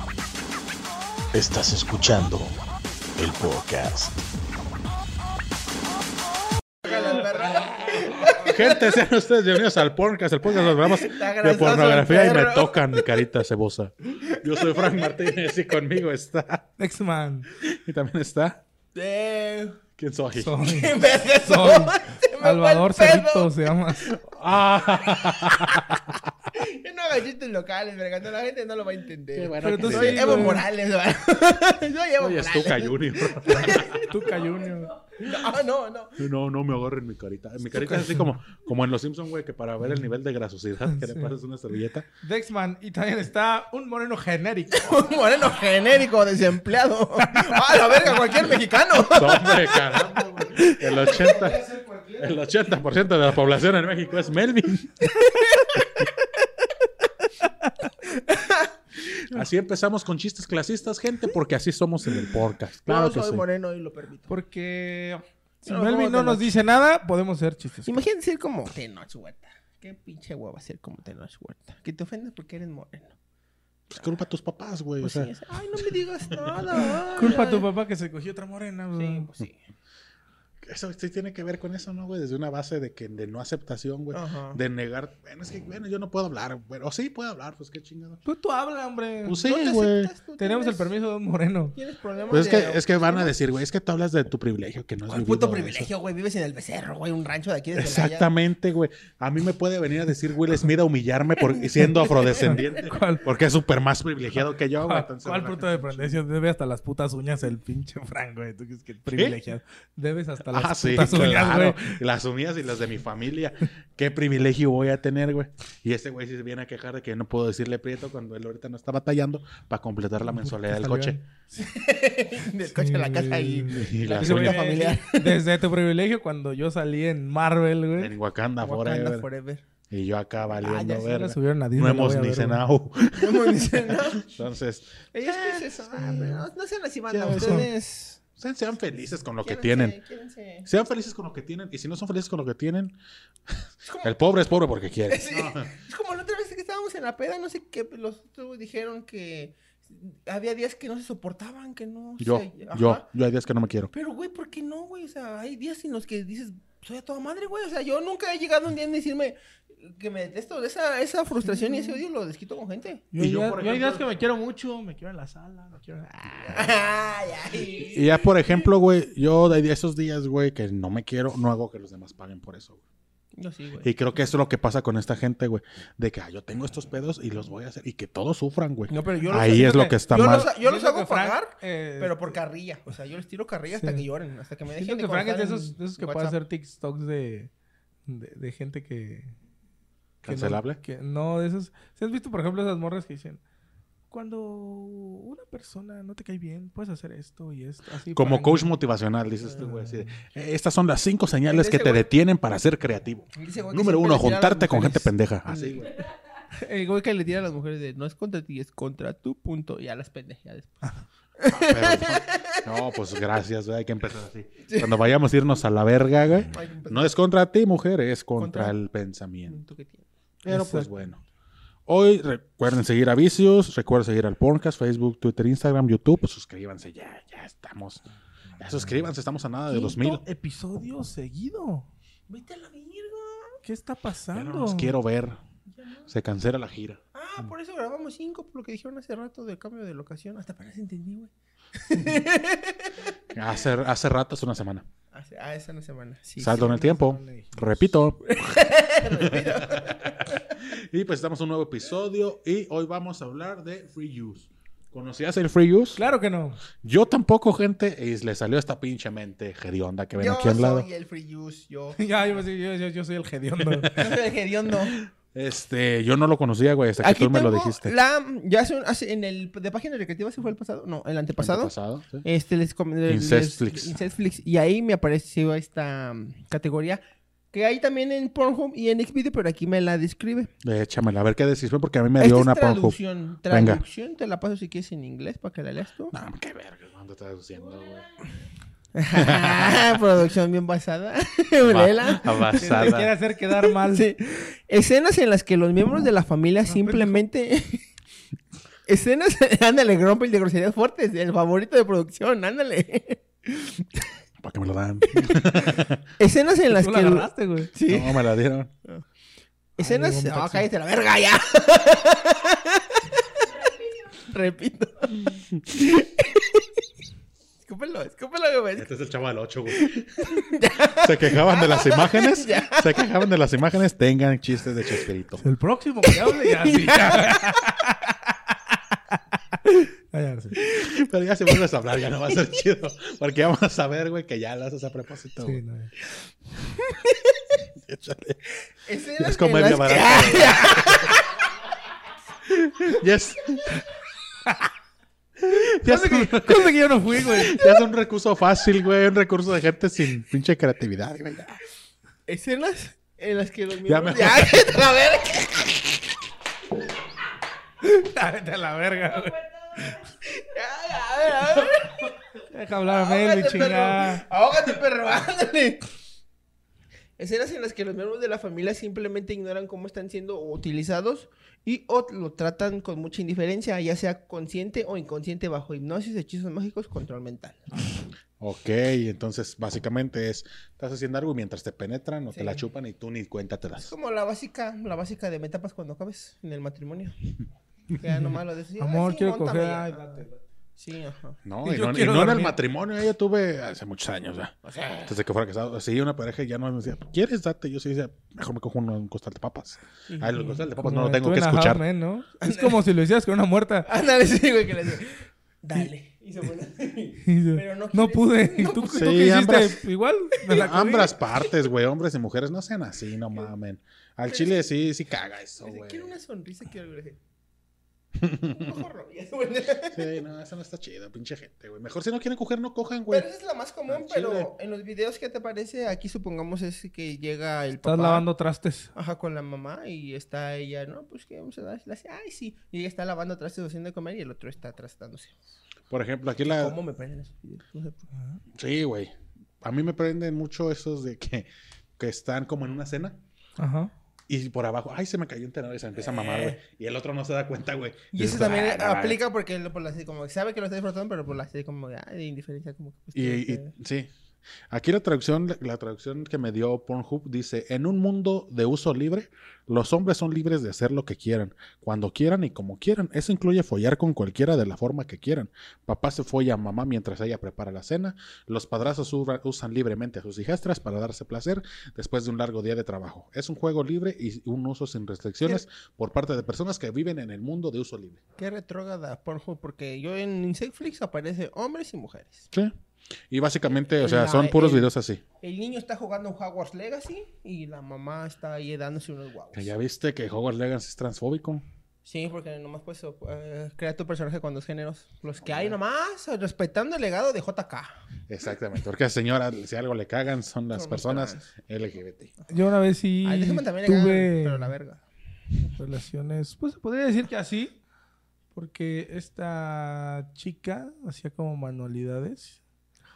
Estás escuchando el podcast. Gente, sean ustedes bienvenidos al podcast, el podcast de los programas de pornografía y me tocan mi carita cebosa. Yo soy Frank Martínez y conmigo está, Next man. y también está, Eh, ¿quién soy? Soy ¿Qué ves eso? Soy Se me fue Salvador el pedo. Cerrito se llama. Ah, Yo no hago chistes locales, verga. no, La gente no lo va a entender. Qué bueno Pero que tú eh, te soy Soy digo. Evo güey. Morales, ¿verdad? Soy Evo Soy Morales. Estuca Junior. Tuca Junior. No, Ah, no, no. No, no me agarren mi carita. Mi carita es así como, como en Los Simpsons, güey, que para ver el nivel de grasosidad que le Sí. pasas una servilleta. Dexman. Y también está un moreno genérico. Un moreno genérico, desempleado. ¡Ah, la verga! Cualquier mexicano. No, hombre, caramba, güey. El 80, el 80% de la población en México es Melvin. Así empezamos con chistes clasistas, gente, porque así somos en el podcast. Claro no que soy sí. moreno y lo permito. Porque si No, Melvin no, no no. nos dice nada, podemos ser chistes. Imagínate ser como Tenoch Huerta. Qué pinche hueva ser como Tenoch Huerta. Que te ofendes porque eres moreno. Pues culpa a tus papás, güey. o Pues sea, sí, es- ay, no me digas nada. ay, Culpa a tu ay. papá que se cogió otra morena. Sí, güey. pues sí. Eso sí tiene que ver con eso, ¿no, güey? Desde una base de que de no aceptación, güey. Ajá. De negar. Bueno, es que, bueno, yo no puedo hablar. Bueno, o sí puedo hablar, pues qué chingado. Tú, tú habla, hombre. Pues sí, ¿No te güey. aceptas tú? Tenemos el ¿Tienes- permiso de un moreno. ¿Tienes problemas? Pues es de- que, es que van a decir, güey, es que tú hablas de tu privilegio, que no es ¿Cuál Pues puto privilegio, güey? Vives en el becerro, güey. Un rancho de aquí de Celaya. Exactamente, güey. A mí me puede venir a decir Will Smith a humillarme por, siendo afrodescendiente. ¿Cuál? Porque es súper más privilegiado que yo, güey. ¿Cuál, Entonces, cuál la puto gente- de prendecio? Debe hasta las putas uñas el pinche Frank, güey. Tú crees que privilegiado. Debes hasta las Ah, sí, putas uñas, claro. güey. Las uñas y las de mi familia. Qué privilegio voy a tener, güey. Y este güey sí se viene a quejar de que no puedo decirle prieto cuando él ahorita no está batallando para completar la mensualidad del salió coche. Del coche a la casa y... Y La las Ese güey- uñas familiar. Desde tu privilegio, cuando yo salí en Marvel, güey. en Wakanda, Wakanda forever. forever. Y yo acá Ah, valiendo ya sí Ya la verga. subieron a Disney, No la hemos voy a ni ver, güey. cenado. ¿Cómo dicen? No, Entonces, ellos qué es eso. Ah, no, no sean así, banda. Ya, eso. Ustedes... sean, sean felices con lo que quiérense, tienen. quiérense. Sean felices con lo que tienen. Y si no son felices con lo que tienen, el pobre es pobre porque quiere. Sí. Es como la otra vez que estábamos en la peda, no sé qué, los otros dijeron que había días que no se soportaban, que no Yo, se- ajá. yo, yo hay días que no me quiero. Pero, güey, ¿por qué no, güey? O sea, hay días en los que dices, soy a toda madre, güey. O sea, yo nunca he llegado un día en decirme que me detesto. Esa, esa frustración y ese odio lo desquito con gente. Yo, Y yo, ya- por yo hay ejemplo- días que me quiero mucho, me quiero en la sala, me quiero... Ah, Ay, ay. Y ya, por ejemplo, güey, yo de esos días, güey, que no me quiero, no hago que los demás paguen por eso. güey. Yo sí, güey. Y creo que eso es lo que pasa con esta gente, güey. De que ah, yo tengo estos pedos y los voy a hacer. Y que todos sufran, güey. No, pero yo Ahí es lo que está yo mal. los- yo Siento hago que Frank, pagar, eh, Pero por carrilla. O sea, yo les tiro carrilla hasta Sí. que lloren, hasta que me dejen Siento de que Frank es de contestar esos, en de esos que puede WhatsApp. hacer TikToks de, de, de gente que... que no- ¿Cancelable? que- no, de esos... ¿Sí has visto, por ejemplo, esas morras que dicen... Cuando una persona no te cae bien, puedes hacer esto y esto. Así Como para- coach motivacional, dices tú, güey. así de, "Eh, Estas son las cinco señales que Ese te güey- detienen para ser creativo. Dice, güey, que Número uno, siempre le tira a las juntarte con gente mujeres. pendeja. Así, güey. El güey que le tira a las mujeres de no es contra ti, es contra tu punto. Y a las pendejas después. Pero, no, pues gracias, güey. Hay que empezar así. Cuando vayamos a irnos a la verga, güey. pues, No es contra ti, mujer, es contra, Contra- Mm, el pensamiento. punto que tiene. Pero pues Exacto. bueno. Hoy recuerden seguir a Vicios, recuerden seguir al podcast, Facebook, Twitter, Instagram, YouTube. pues, Suscríbanse, ya, ya estamos. Ya suscríbanse, estamos a nada de Quinto 2000. episodio seguido. Vete a la virga. ¿Qué está Ya pasando? no los quiero ver. Se cancela la gira. Ah, por eso grabamos cinco, por lo que dijeron hace rato del cambio de locación. Hasta apenas entendí, güey. Hace, hace rato, hace una semana. Hace- Ah, esa una semana. Sí. Salto en el tiempo. no le dijimos. Repito. y pues estamos en un nuevo episodio y hoy vamos a hablar de free use. ¿Conocías el free use? Claro que no. Yo tampoco, gente, y le salió esta pinche mente gerionda que ven Yo aquí al lado. soy el free use, yo. ya, yo, yo- yo- yo soy el hediondo. Yo soy el hediondo. Este, yo no lo conocía, güey, hasta que Aquí tú me lo tengo dijiste. La, ya hace, un- hace- en el de página recreativa, ¿se fue el pasado? No, el antepasado. Pasado, sí. Este les, com- les- Incestflix. Incestflix. Y ahí me apareció esta mm, categoría Que hay también en Pornhub y en Xvideo, pero aquí me la describe. Échamela, a ver qué decís, güey, porque a mí me Esta dio es una Pornhub. traducción. Venga. Traducción, te la paso si quieres en inglés para que la leas tú. No, qué verga, ¿cuándo estás haciendo, güey? Producción bien basada. Si Léela. te quiere Basada. hacer quedar mal. Sí. Escenas en las que los miembros de la familia simplemente. Escenas. Ándale, Grumpy de groserías fuertes. El favorito de producción, ándale. ¿Para qué me lo dan? Escenas en las Tú la que. agarraste, güey. Sí. No, me la dieron. Escenas. Ay, llegó un Ah, taxi. cállate la verga ya. Repito. escúpelo, escúpelo, güey. Este es el chavo del 8, güey. se quejaban de las imágenes. Ya. se quejaban de las imágenes. Tengan chistes de Chespirito. El próximo que hable ya. sí. Ay, ahora sí. Pero ya si vuelves a hablar, ya no va a ser chido. Porque ya vamos a saber, güey, que ya lo haces a propósito. Sí, güey. no, ya. Échale. Es Escenas en las Ah, comedia que- barata. güey. Ya es. Ya es, un, Cosa que yo no fui, güey. ya es un recurso fácil, güey. Un recurso de gente sin pinche creatividad, güey. Ya. Escenas en las que los me- miembros. Ya, cállate Ah, Vete a la la verga. verga, güey. Ya, a ver, a ver. Deja hablar a Meli, Ahógate, chingada. perro. Ahógate, perro. Ándale. Escenas en las que los miembros de la familia simplemente ignoran cómo están siendo utilizados y o lo tratan con mucha indiferencia, ya sea consciente o inconsciente bajo hipnosis, hechizos mágicos, control mental. Ok, entonces básicamente es: estás haciendo algo y mientras te penetran o te Sí. la chupan y tú ni cuenta te Es das. como la básica, la básica de metapas cuando acabes en el matrimonio. Ya nomás lo decís. Amor, quiero coger. Ay, date, Ay, date. Ah, sí, ajá. No, Y y yo no, y quiero no en el dormir. matrimonio, eh, yo tuve hace muchos años, ya. Antes de que fuera casado, sí, una pareja ya no me decía, ¿quieres date? Yo sí decía, mejor me cojo uno, un costal de papas. Ah, el costal de papas Como no lo de tengo Two que and a Half escuchar. Men, ¿no? Es como si lo hicieras con una muerta. Ándale, sí, güey, que le digo. Dale. Y se pone así. Pero no no, quieres- pude. no ¿Tú, pude. tú Sí, qué ambas- hiciste? Igual. me la comí. Ambas partes, güey, hombres y mujeres, no sean así, no mamen. Al chile sí, sí caga eso, Dice, güey. Quiero una sonrisa, quiero algo así. Un ojo rojo, ya se pone. Sí, no, eso no está chido, pinche gente, güey. Mejor si no quieren coger, no cojan, güey. Pero esa es la más al común, chile. pero en los videos que te aparece, aquí supongamos es que llega el papá. Estás lavando trastes. Ajá, con la mamá y está ella, no, pues que vamos a dar. Le hace, ay, sí. Y ella está lavando atrás haciendo de comer y el otro está trastándose. Por ejemplo, aquí la... ¿Cómo me prenden esos videos? Pues, No sé por qué. Sí, güey. A mí me prenden mucho esos de que, que están como en una cena. Ajá. Y por abajo, ay, se me cayó un tenedor y se empieza a mamar, güey. Y el otro no se da cuenta, güey. Eh. Y eso Dices, también "Ah, no mames". aplica porque lo- por la, así como que sabe que lo está disfrutando, pero por la así como de, ay, de indiferencia, como que. pues, Y, y- que- sí. Aquí la traducción, la, la traducción que me dio Pornhub dice: En un mundo de uso libre, los hombres son libres de hacer lo que quieran, cuando quieran y como quieran. Eso incluye follar con cualquiera de la forma que quieran. Papá se folla a mamá mientras ella prepara la cena. Los padrazos ubra- usan libremente a sus hijastras para darse placer después de un largo día de trabajo. Es un juego libre y un uso sin restricciones por parte de personas que viven en el mundo de uso libre. Qué retrógada, porjo, porque yo en Insectflix aparece hombres y mujeres. Sí. eh, Y básicamente, o sea, La- son puros el- videos así. El niño está jugando un Hogwarts Legacy y la mamá está ahí dándose unos guapos. Que ya viste que Hogwarts Legacy es transfóbico. Sí, porque nomás pues so- eh, crea tu personaje con dos géneros. Los que hay nomás, eh, respetando el legado de JK. Exactamente, porque a esa señora, si algo le cagan, son las Son personas LGBT. Yo una vez sí Ay, déjame también le cagan, tuve pero la verga. relaciones, pues se podría decir que así, porque esta chica hacía como manualidades